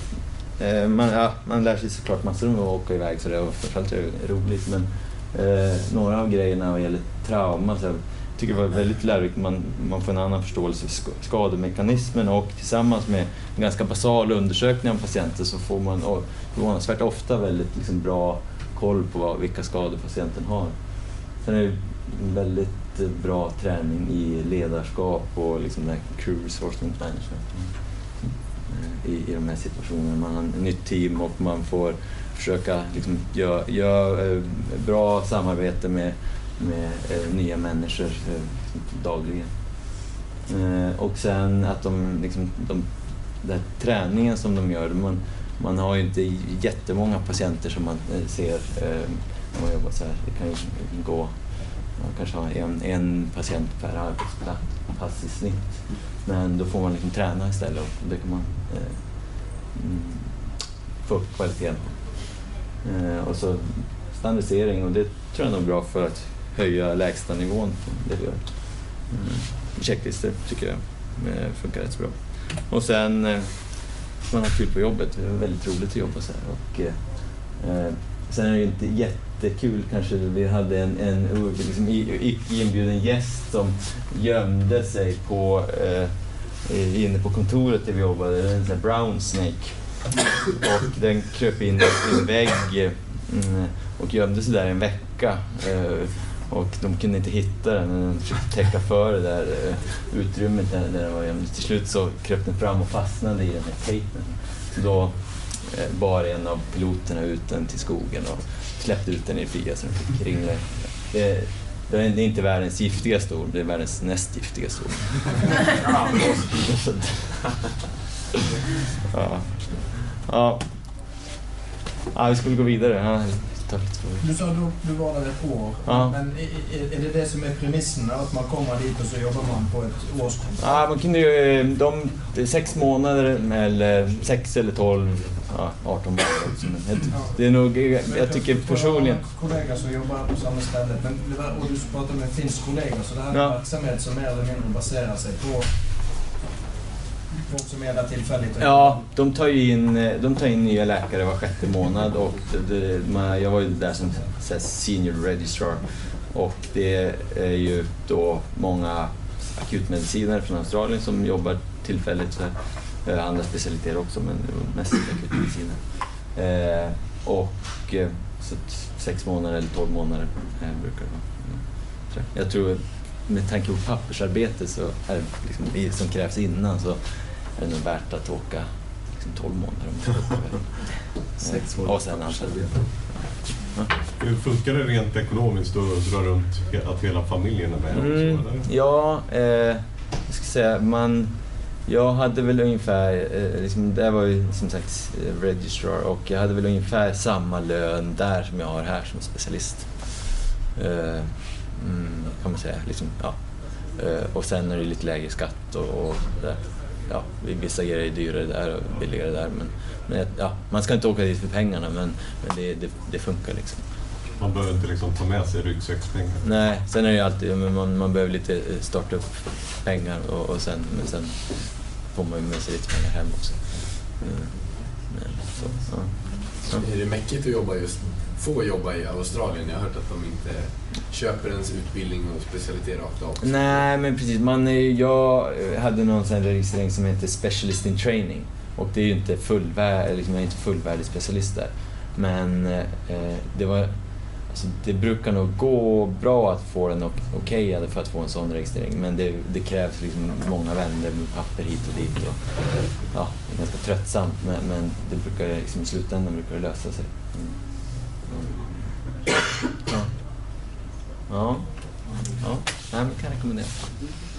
Eh, man, ja, man lär sig såklart massor om att åka iväg så det var framförallt är det roligt men eh, några av grejerna vad gäller trauma så jag tycker det var väldigt lärorikt. Man, man får en annan förståelse för skademekanismen och tillsammans med en ganska basal undersökning av patienten så får man förvånansvärt ofta väldigt liksom, bra koll på vad, vilka skador patienten har. Sen är det väldigt bra träning i ledarskap och liksom den här crew resourcement management eh, i, i de här situationerna. Man har ett nytt team och man får försöka liksom göra gör, eh, bra samarbete med, med eh, nya människor eh, dagligen. Eh, och sen att de, liksom, de, den här träningen som de gör, man, man har ju inte jättemånga patienter som man eh, ser eh, när man jobbar så här. Det kan ju gå, man kanske har en, en patient per arbetsplats i snitt. Men då får man liksom träna istället och det kan man eh, mm, få upp kvaliteten på. Eh, och så standardisering och det tror jag nog är bra för att höja lägsta nivån på det vi gör. Mm. Checklistor tycker jag eh, funkar rätt så bra. Och sen eh, man har kul på jobbet. Det är väldigt roligt att jobba så här. Och, eh, sen är det ju inte jättekul kanske. Vi hade en, en liksom, icke inbjuden gäst som gömde sig på, eh, inne på kontoret där vi jobbade. En sån här brown snake. Och den kröp in i en vägg mm, och gömde sig där en vecka. Eh, och de kunde inte hitta den, men de försökte täcka för det där eh, utrymmet där, där den var gömd. Till slut så kröp den fram och fastnade i den här tejpen. Så då eh, bar en av piloterna ut den till skogen och släppte ut den i det fria så den fick ringla. Det, det är det inte världens giftigaste ord, det är världens näst giftigaste ord. Ja, Ja. ja, vi skulle gå vidare. Tufft. Du sa du, du var där ett år. Ja. Men är, är- det det som är premissen? Att man kommer dit och så jobbar man på ett årskontrakt? Ja, man kunde ju... De, sex månader eller sex eller tolv, ja, 18 månader. Men det, är nog... Jag tycker personligen... Jag har kollegor som jobbar på samma ställe. Men och du pratade med en finsk kollega. Så det här är Ja. verksamhet som mer eller mindre baserar sig på folk som är där tillfälligt. Ja, de tar ju in, eh, de tar in nya läkare var sjätte månad och det, man, jag var ju där som senior registrar och det är ju då många akutmedicinare från Australien som jobbar tillfälligt. Så här. Eh, andra specialiteter också men mest akutmediciner. Eh, och eh, så sex månader eller tolv månader eh, brukar det vara. Jag tror med tanke på pappersarbete så är det liksom, som krävs innan så är det nog värt att åka liksom 12 månader om. Sex Eh, månader Och sen. Hur funkar det rent ekonomiskt att dra runt, att hela familjen är med? Mm, eller? ja, eh, jag ska säga, man... Jag hade väl ungefär, eh, liksom, det var ju som sagt eh, registrar och jag hade väl ungefär samma lön där som jag har här som specialist. Eh, mm, kan man säga. Liksom, ja. eh, och sen är det lite lägre skatt och, och där. Ja, vissa grejer är dyrare där och billigare där. Men, men ja, man ska inte åka dit för pengarna men, men det, det, det funkar liksom. Man behöver inte liksom ta med sig ryggsäckspengar. Nej, sen är det ju alltid, men man, man behöver lite eh, starta upp pengar och, och sen, men sen får man ju med sig lite pengar hem också. Mm. Men, så, ja. Ja. Är det mäckigt att jobba just, få jobba i Australien? Jag har hört att de inte köper ens utbildning och specialitet rakt av. Nej, men precis. Man är, jag hade någon sån registrering som heter Specialist in Training. Och det är ju inte fullvärdig, liksom, jag är inte fullvärdig specialist där. Men eh, det var... Alltså, det brukar nog gå bra att få den okejad för att få en sån registrering. Men det, det krävs liksom många vändor med papper hit och dit. Och, ja, det är ganska tröttsamt men, men det brukar, liksom, i slutändan brukar det lösa sig. Mm. Ja. Ja. Ja, nej, men kan jag rekommendera.